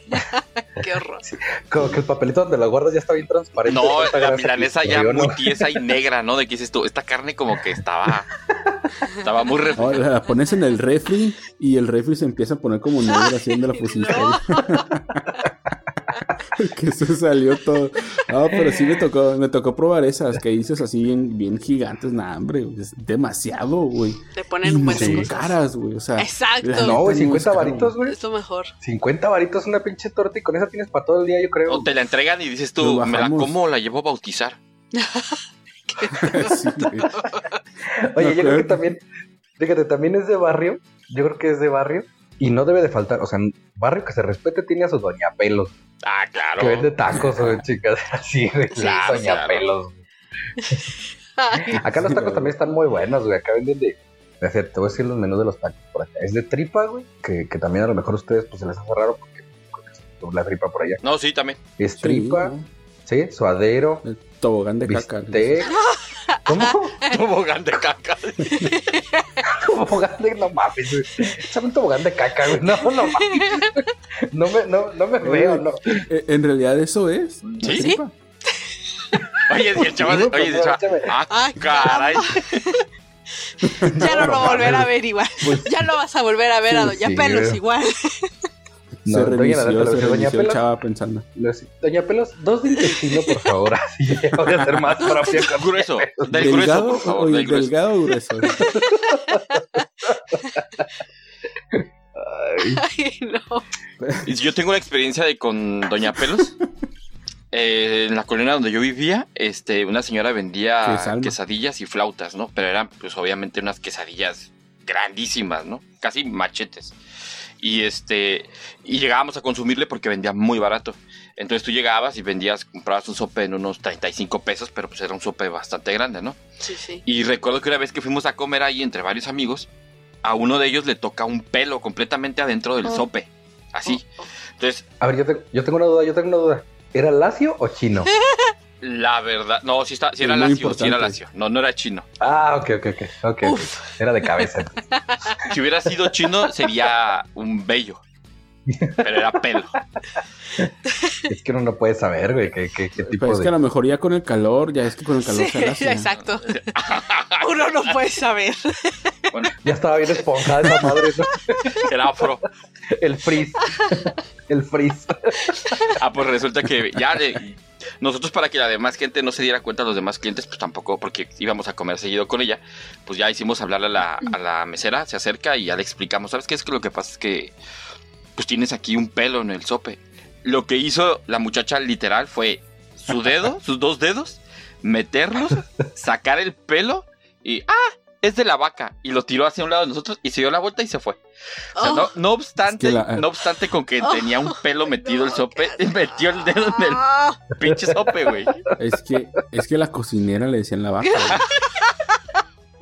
Qué horror. Como que el papelito donde la guardas ya está bien transparente. No, tanta la grasa milanesa que ya corrió, ¿no? muy tiesa y negra, ¿no? De que dices tú, esta carne como que estaba, estaba muy ref- Ahora la pones en el refri y el refri se empieza a poner como negro haciendo la pusiste. que se salió todo. No, pero sí me tocó, me tocó probar esas que dices así bien, bien gigantes. Nah, hombre, es demasiado, güey. Le Y ponen un no buen son sí. cosas. caras, güey. O sea, Pues Exacto. la No, neta, güey, no es 50 caro, varitos, güey. güey. Es lo mejor. 50 varitos una pinche torta y con esa tienes para todo el día, yo creo. O te la entregan y dices tú, Lo me la bajamos. como o la llevo a bautizar. Sí, güey. Oye, yo creo que acuerdo. también, fíjate, también es de barrio. Yo creo que es de barrio y no debe de faltar. O sea, barrio que se respete tiene a su doña pelos, Ah, claro. que vende tacos, güey, chicas, así, güey, Sí, la doña claro. pelos. Ay, Acá los Sí, tacos güey. también están muy buenos, güey. Acá venden de. de cierto, te voy a decir los menús de los tacos por acá. Es de tripa, güey. Que, que también a lo mejor a ustedes pues, se les hace raro porque pues, la tripa por allá. No, sí, también. Es Sí, tripa, ¿no? sí, suadero, El tobogán de caca. bistec. ¿Cómo? Tobogán de caca. Tobogán de no mames, güey. Échame un tobogán de caca, güey. No, no mames. No me, no, no me veo, no. Eh, En realidad eso es. la Sí. tripa. Oye, si el chaval, Pues, Sí, güey, oye, si el pero chaval. échame. Ah, Ay, caray. Ya no lo volverá a ver igual. Pues, Ya no vas a volver a ver a Sí, Doña sí, Pelos creo. igual. No, se doña reinició, Natalia, se doña reinició el Pelos. chava pensando. Los- Doña Pelos, dos de intestino, por favor. Así ya voy a ser más propio con Grueso, del grueso, ¿Delgado por o favor, del grueso. delgado o grueso? Ay, Ay, no. Y Yo tengo una experiencia de con Doña Pelos. Eh, en la colonia donde yo vivía, este, una señora Qué vendía salma. quesadillas y flautas, ¿no? Pero eran, pues, obviamente unas quesadillas grandísimas, ¿no? Casi machetes. Y este, y llegábamos a consumirle porque vendía muy barato. Entonces tú llegabas y vendías, comprabas un sope en unos 35 pesos, pero pues era un sope bastante grande, ¿no? Sí, sí. Y recuerdo que una vez que fuimos a comer ahí entre varios amigos, a uno de ellos le toca un pelo completamente adentro del Oh. sope. Así. Entonces, A ver, yo, te- yo tengo una duda, yo tengo una duda. ¿Era lacio o chino? la verdad. No, si está, sí era Es muy lacio, sí era importante. lacio. No, no era chino. Ah, ok, ok, ok. ok, ok. Era de cabeza. Si hubiera sido chino, sería un bello. Pero era pelo. Es que uno no puede saber, güey, qué, qué, qué tipo Pero Pues es que a de... lo mejor ya con el calor, ya es que con el calor Sí, se alacia. exacto. Uno no puede saber. Bueno, Ya estaba bien esponjada esa madre, ¿no? era afro. El frizz. El frizz. Ah, pues resulta que ya de- nosotros para que la demás gente no se diera cuenta, los demás clientes, pues tampoco, porque íbamos a comer seguido con ella, pues ya hicimos hablarle a la, a la mesera, se acerca y ya le explicamos, ¿sabes qué es que lo que pasa es que pues tienes aquí un pelo en el sope? Lo que hizo la muchacha literal fue su dedo, sus dos dedos, meterlos, sacar el pelo y ¡ah! Es de la vaca y lo tiró hacia un lado de nosotros y se dio la vuelta y se fue. O sea, Oh. no, no obstante, Es que la- eh, no obstante con que tenía un pelo metido el No, sope, qué asco. metió el dedo en el Oh, pinche sope, güey. Es que, es que la cocinera le decían la vaca. güey.